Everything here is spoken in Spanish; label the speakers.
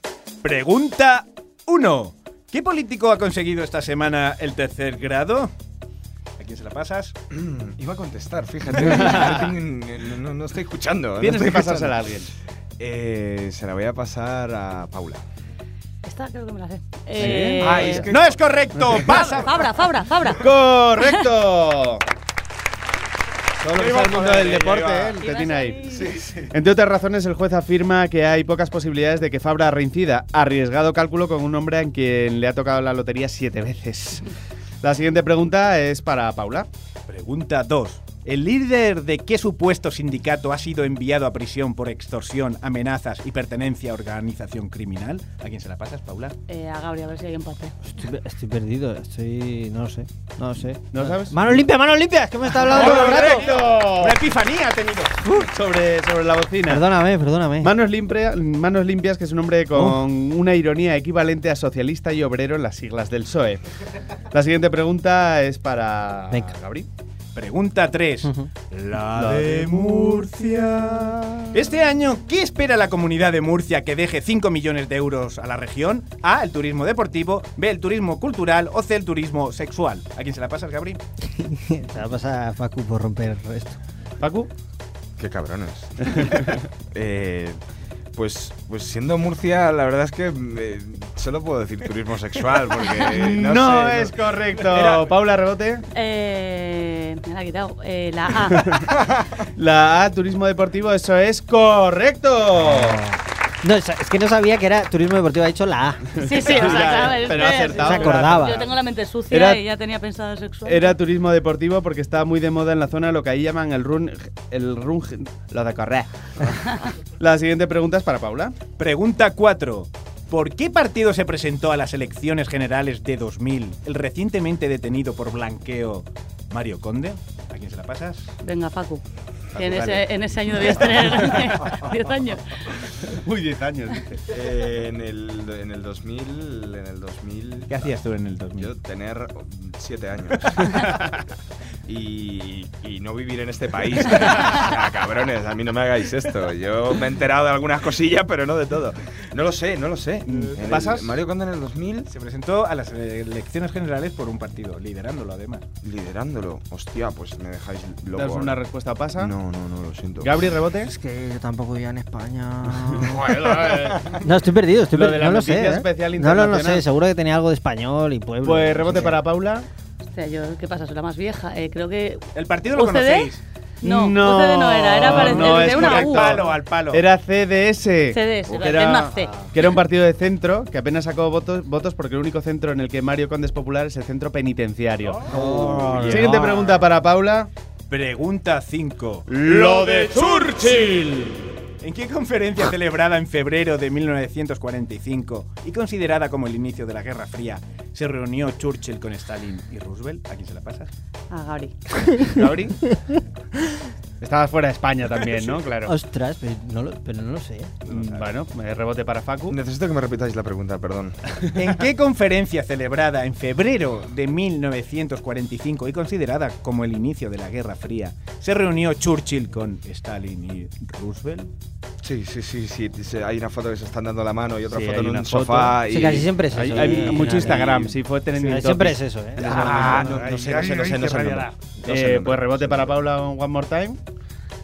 Speaker 1: Pregunta 1. ¿Qué político ha conseguido esta semana el tercer grado? ¿A quién se la pasas?
Speaker 2: Iba a contestar, fíjate. no, no- no estoy escuchando. no
Speaker 3: Tienes
Speaker 2: estoy
Speaker 3: que pasársela a alguien.
Speaker 2: Eh, se la voy a pasar a Paula.
Speaker 4: Esta creo que me la sé. Eh,
Speaker 2: Ah, es que-
Speaker 1: ¡No es correcto! ¡Pasa!
Speaker 4: Fabra, Fabra, Fabra.
Speaker 3: ¡Correcto! Todo lo que el mundo del deporte, ¿eh? Te tiene ahí.
Speaker 4: ahí.
Speaker 3: Entre otras razones, el juez afirma que hay pocas posibilidades de que Fabra reincida. Arriesgado cálculo con un hombre a quien le ha tocado la lotería siete veces. La siguiente pregunta es para Paula.
Speaker 1: Pregunta 2. ¿El líder de qué supuesto sindicato ha sido enviado a prisión por extorsión, amenazas y pertenencia a organización criminal? ¿A quién se la pasas, Paula?
Speaker 4: Eh, a Gabriel, a ver si hay empate.
Speaker 5: Estoy, estoy perdido. Estoy. No lo sé. No lo sé.
Speaker 3: ¿No sabes?
Speaker 5: ¡Manos limpias, manos limpias! ¿Qué me está hablando todo el rato?
Speaker 3: ¡Correcto!
Speaker 1: ¡Una epifanía ha tenido!
Speaker 3: Sobre, sobre la bocina.
Speaker 5: Perdóname, perdóname.
Speaker 3: Manos, limpia- manos limpias, que es un nombre con una ironía equivalente a socialista y obrero en las siglas del PSOE. La siguiente pregunta es para
Speaker 5: Venga.
Speaker 3: Gabri.
Speaker 1: Pregunta 3.
Speaker 5: Ujú.
Speaker 1: La de Murcia. Este año, ¿qué espera la comunidad de Murcia que deje 5 millones de euros a la región? A. El turismo deportivo. B. El turismo cultural. O C. El turismo sexual. ¿A quién se la pasas, Gabri?
Speaker 5: Se la pasa a Facu por romper esto.
Speaker 3: Facu.
Speaker 2: Qué cabrones. Eh, pues, pues siendo Murcia, la verdad es que eh, solo puedo decir turismo sexual, porque no,
Speaker 3: No,
Speaker 2: sé,
Speaker 3: es correcto.
Speaker 1: Era-
Speaker 3: Paula Rebote.
Speaker 4: Eh, me la ha quitado. Eh, la A.
Speaker 3: La A, turismo deportivo, eso es correcto.
Speaker 5: No, es que no sabía que era turismo deportivo. Ha dicho la A.
Speaker 4: Sí, sí, o sea, ¿sabes?
Speaker 3: Pero acertado.
Speaker 5: Se acordaba.
Speaker 4: Yo tengo la mente sucia
Speaker 3: Era-
Speaker 4: y ya tenía pensado sexual.
Speaker 3: Era turismo deportivo porque está muy de moda en la zona lo que ahí llaman el run, el run, lo de correr. La siguiente pregunta es para Paula.
Speaker 1: Pregunta 4. ¿Por qué partido se presentó a las elecciones generales de 2000 el recientemente detenido por blanqueo Mario Conde? ¿A quién se la pasas?
Speaker 4: Venga, Facu. En, ese, en ese año debías tener 10 años.
Speaker 3: Uy, 10 años, dice.
Speaker 2: Eh, en, el, en el 2000, en el 2000...
Speaker 1: ¿Qué hacías tú en el 2000?
Speaker 2: Yo tener 7 años. y, y no vivir en este país. O sea, cabrones, a mí no me hagáis esto. Yo me he enterado de algunas cosillas, pero no de todo. No lo sé, no lo sé. En el-
Speaker 1: ¿Pasas?
Speaker 2: Mario Conde en el 2000,
Speaker 1: Se presentó a las elecciones generales por un partido, liderándolo además.
Speaker 2: liderándolo. Hostia, pues me dejáis loco.
Speaker 3: ¿Das una respuesta pasa?
Speaker 2: No, no, no, lo siento.
Speaker 3: Gabri Rebote.
Speaker 5: Es que yo tampoco vivía en España.
Speaker 3: Eh.
Speaker 5: No, estoy perdido, estoy perdido. No lo sé. ¿eh?
Speaker 3: especial
Speaker 5: No, no, no sé. Seguro que tenía algo de español y pueblo.
Speaker 3: Pues
Speaker 5: no
Speaker 3: rebote
Speaker 5: sé.
Speaker 3: para Paula.
Speaker 4: Hostia, yo, ¿qué pasa? Soy la más vieja. Eh, creo que.
Speaker 1: ¿El partido lo
Speaker 4: ¿UCD?
Speaker 1: conocéis?
Speaker 4: No,
Speaker 3: No,
Speaker 4: UCD no era, era para
Speaker 3: no
Speaker 4: de una
Speaker 3: correcto.
Speaker 4: U.
Speaker 1: Al palo, al palo.
Speaker 3: Era CDS.
Speaker 4: CDS,
Speaker 3: que
Speaker 4: era C.
Speaker 3: que era un partido de centro que apenas sacó votos, votos porque el único centro en el que Mario Conde es popular es el centro penitenciario.
Speaker 5: Oh,
Speaker 3: Siguiente pregunta para Paula.
Speaker 1: Pregunta 5.
Speaker 3: Lo de Churchill.
Speaker 1: ¿En qué conferencia celebrada en febrero de 1945 y considerada como el inicio de la Guerra Fría se reunió Churchill con Stalin y Roosevelt? ¿A quién se la pasas?
Speaker 4: A Gabri.
Speaker 3: Gabri. Estabas fuera de España también, ¿no? Claro.
Speaker 5: Ostras, pero no lo, pero no lo sé.
Speaker 3: Mm, Bueno, eh, rebote para Facu.
Speaker 2: Necesito que me repitáis la pregunta, perdón.
Speaker 1: ¿En qué conferencia celebrada en febrero de 1945 y considerada como el inicio de la Guerra Fría se reunió Churchill con Stalin y Roosevelt?
Speaker 2: Sí, sí, sí, sí. Hay una foto que se están dando la mano y otra
Speaker 3: Sí,
Speaker 2: foto
Speaker 3: hay
Speaker 2: en un
Speaker 3: foto.
Speaker 2: sofá.
Speaker 5: Sí,
Speaker 2: y...
Speaker 5: casi siempre es
Speaker 3: Hay,
Speaker 5: eso.
Speaker 3: hay
Speaker 5: y-
Speaker 3: mucho
Speaker 5: y-
Speaker 3: Instagram, sí, fue trending
Speaker 5: Siempre
Speaker 3: topic.
Speaker 5: es eso, ¿eh?
Speaker 2: Ah, no, no sé, no sé, no sé, no sé nombre.
Speaker 6: da.
Speaker 2: No sé
Speaker 3: Eh, pues
Speaker 2: no
Speaker 3: rebote
Speaker 2: sé
Speaker 3: para. Paula, one more time.